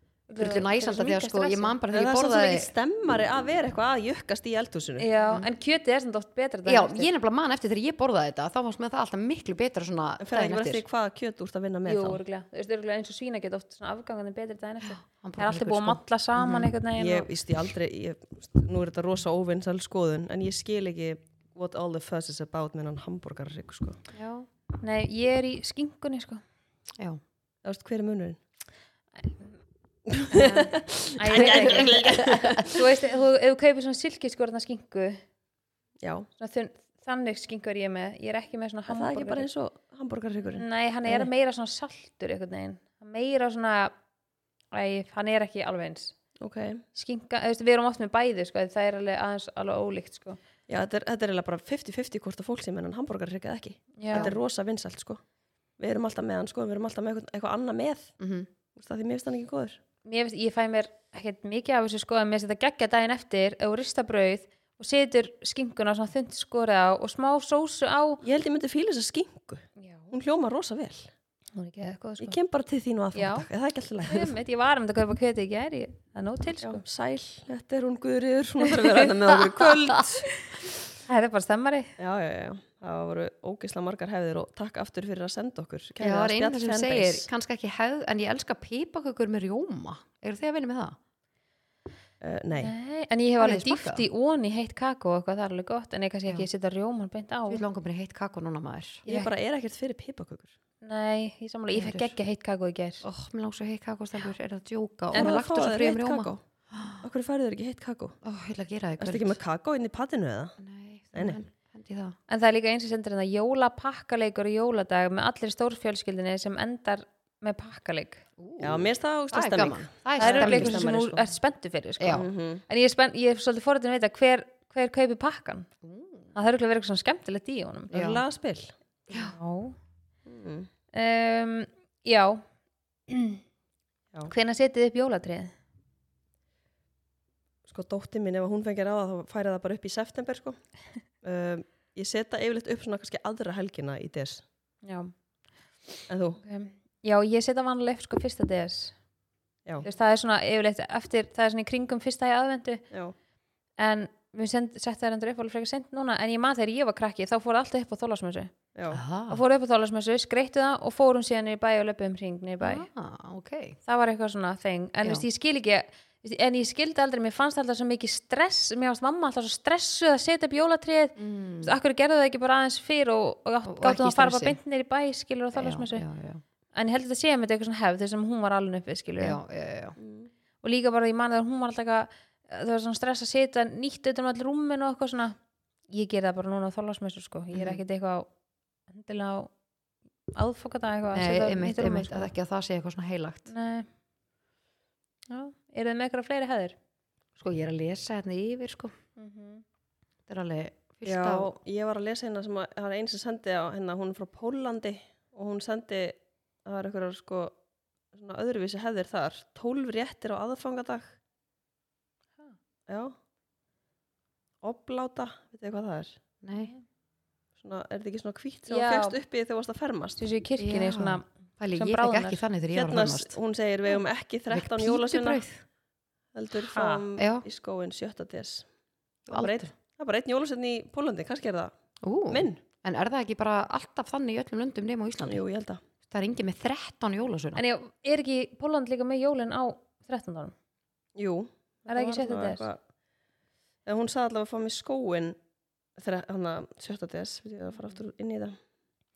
Þau- þú veist, næsanda þau því eru að svo sko, mikið ég man bara En þegar ég það er samt sem borðaði ekki stemmari að vera eitthvað að jökkast í eldhúsinu Já, en kjötið er samt oft betra daginn Já, eftir. ég nefnilega man eftir þegar ég borðaði þetta þá fannst mér það alltaf miklu betra svona En fer það daginn ekki bara eftir eftir því hvaða kjöt úr það vinna með Jú, þá? örgulega, þú veist, örgulega eins og svína geta oft svona afgangan betri daginn eftir hann Það er alltaf búið að sko. matla saman einhvern veginn Ég og- víst ég aldrei, ég, nú er þetta rosa óvinnsal skoðun, en ég skil ekki what all the fuss is about með hann hambúrgarrygg sko. Já. Nei, ég er í skinkunni sko Já, Það veist hver er munurinn? Æ, ég veit það ekki. Þú veist, þú, ef þú kaupir svona silkiskórna skinku Já, svona þunn, þannig skinku er ég með ég er ekki með svona er það ekki hambúrgar bara eins og hambúrgarryggurinn? Nei, hann er meira svona saltur einhvern veginn meira svona Æ, hann er ekki alveg eins Ok, skinka, þú veist, við erum oft með bæði sko, það er alveg aðeins alveg ólíkt sko já þetta er, þetta er eiginlega bara 50-50 hvort að fólk sem hann hambúrgarrygg eða ekki. Já. Þetta er rosa vinsalt sko. Við erum alltaf með hann sko, við erum alltaf með eitthvað, eitthvað annað með, mhm Þú veist, af því mér finnst hann ekki góður. mér finnst, ég fæ mér ekkert mikið af þessu sko en mér finnst þetta geggja daginn eftir ef þú rista brauð og setur skinkuna svona þund skorið á og smá sósu á Ég held ég myndi fíla þess skingu. já, Hún hljóma rosa vel. hún er ekki eða eitthvað Ég sko kem bara til þín og Já. aðfangadag, er það ekki alltaf leið? ég, ég var um þetta að kaupa kjöti í gær ég- það er nóg til Já, sko sæl, þetta er hún Guðriður, hún ætlar að vera hérna með okkur í kvöld. það er bara stemmari Já, já, já, það voru ógisla margar hefðir og takk aftur fyrir að senda okkur. Já, það er einn sem segir, kannski ekki hefð en ég elska pipakökur með rjóma eru þið að vinna með það? Uh, nei, Nei, en ég hef Það alveg er smakka. dýft í óni heitt kakó og eitthvað það er alveg gott en ég kannski ekki setja rjóman beint á Við langar mér í heitt kakó núna maður ég bara er ekkert fyrir pipakökur. nei, ég samlega, ég fekk Heyrur. geggja heitt kakó í gær Ó, mér langar svo heitt kakó stelpur, er það að djóka og En maður það lagt þess fá að þér fríum heitt rjóma kakó. Okkur færið þér ekki heitt kakó? Ó, ég ætla að gera það í Erstu kvöld. ekki með kakó inn í patinu eða? Nei, Nei, nei. hen- hendi í það En það er líka eins og sendur hérna jólapakkalegur og jóladag með allir stórfjölskyldinni sem endar með pakkaleik. Já, mér finnst það ógisla Það er stemming. gaman Það er stemning, alveg eitthvað sem stemmari, þú sko. ert spenntu fyrir, sko. Já. Mhm. En ég er, spennt, ég er svolítið fóruðin að vita hver, hver kaupir pakkan. Það þarf ekki að vera eitthvað svona skemmtilegt í honum. Það Já. er lagaspil. Já. Mm. Um, já. Já. Hvenær setið þið upp jólatrið? Sko, dótti mín, ef hún fengir á það, þá færi það bara upp í september, sko. Um, ég seta yfirleitt upp svona kannski aðra helgina í des. Já. En þú? Um, já, ég setja vanlega upp sko fyrsta DS. Já. Þú veist, Það er svona yfirleitt eftir, það er svona í kringum fyrsta í aðvendu. Já. en við send, settum það endur upp alveg frekar sent núna en ég man þegar ég var krakki þá fór það alltaf upp á þólasmössu Já. Aha. þá fór upp á þólasmössu, skreittu það og fórum síðan niður í bæ og löpum hring niður í bæ Ah, ok það var eitthvað svona þeng en Já. veist, ég skil ekki veist, en ég skildi aldrei, mér fannst alltaf svo mikið stress mér fannst mamma alltaf svo stressuð að setja upp jólatrið mm. mm. akkur gerðu það ekki bara aðeins fyrr og, og, Og- og og gáttu það að ekki fara bara stressi. beint niður í bæ skilur á þólasmössu Já, já, en ég held að þetta sé að þetta eitthvað svona hefð þessum hún var alveg uppið skilur já, já, já, já. og líka bara ég man þegar hún var alltaf eitthvað, það var svona stress að setja nýtt utan allir rúmin og eitthvað svona ég ger það bara núna á þólasmessu sko ég er Mhm. ekkert eitthvað á- endilega á aðfokata eitthvað að Nei, setja einmitt, nýtt rúmin, einmitt, sko. Mm. að ekki að það sé eitthvað svona heilagt Nei. Já, eru þið með eitthvað fleiri hefðir? Sko, ég er að lesa hérna yfir, sko Mhm. Þetta er alveg fyllt Já, af- ég var að lesa hérna sem að það er einn sem sendi á hérna, hún er frá Pólandi og hún sendi, það er einhverjar sko svona öðruvísi hefðir þar, tólf réttir á aðfangadag já obláta, veit þið hvað það er Nei, svona, er þetta ekki svona hvítt sem Já. þú fegst uppi þegar þú varst að fermast þessu í kirkjunni Já. svona Pæli, Sem ég fekk bráðnar. ekki þannig þegar ég var að hérna, fermast. hún segir við um ekki Ég fékk 13 jólasina pítubrauð. heldur Ha, fáum já. í skóin 7. des það er bara Aldrei. einn- það er bara einn jólasinn í Pólandi, kannski er það Ú, minn, en er það ekki bara alltaf þannig í öllum löndum nema á Íslandi? jú ég held að Það er engin með 13 jólasuna. en ég, er ekki Póland líka með jólin á 13. árum jú, Er það ekki var 7. allavega des? eitthvað- en hún sagði allavega að fáum í skóin hann að 7. des við erum að fara aftur inn í það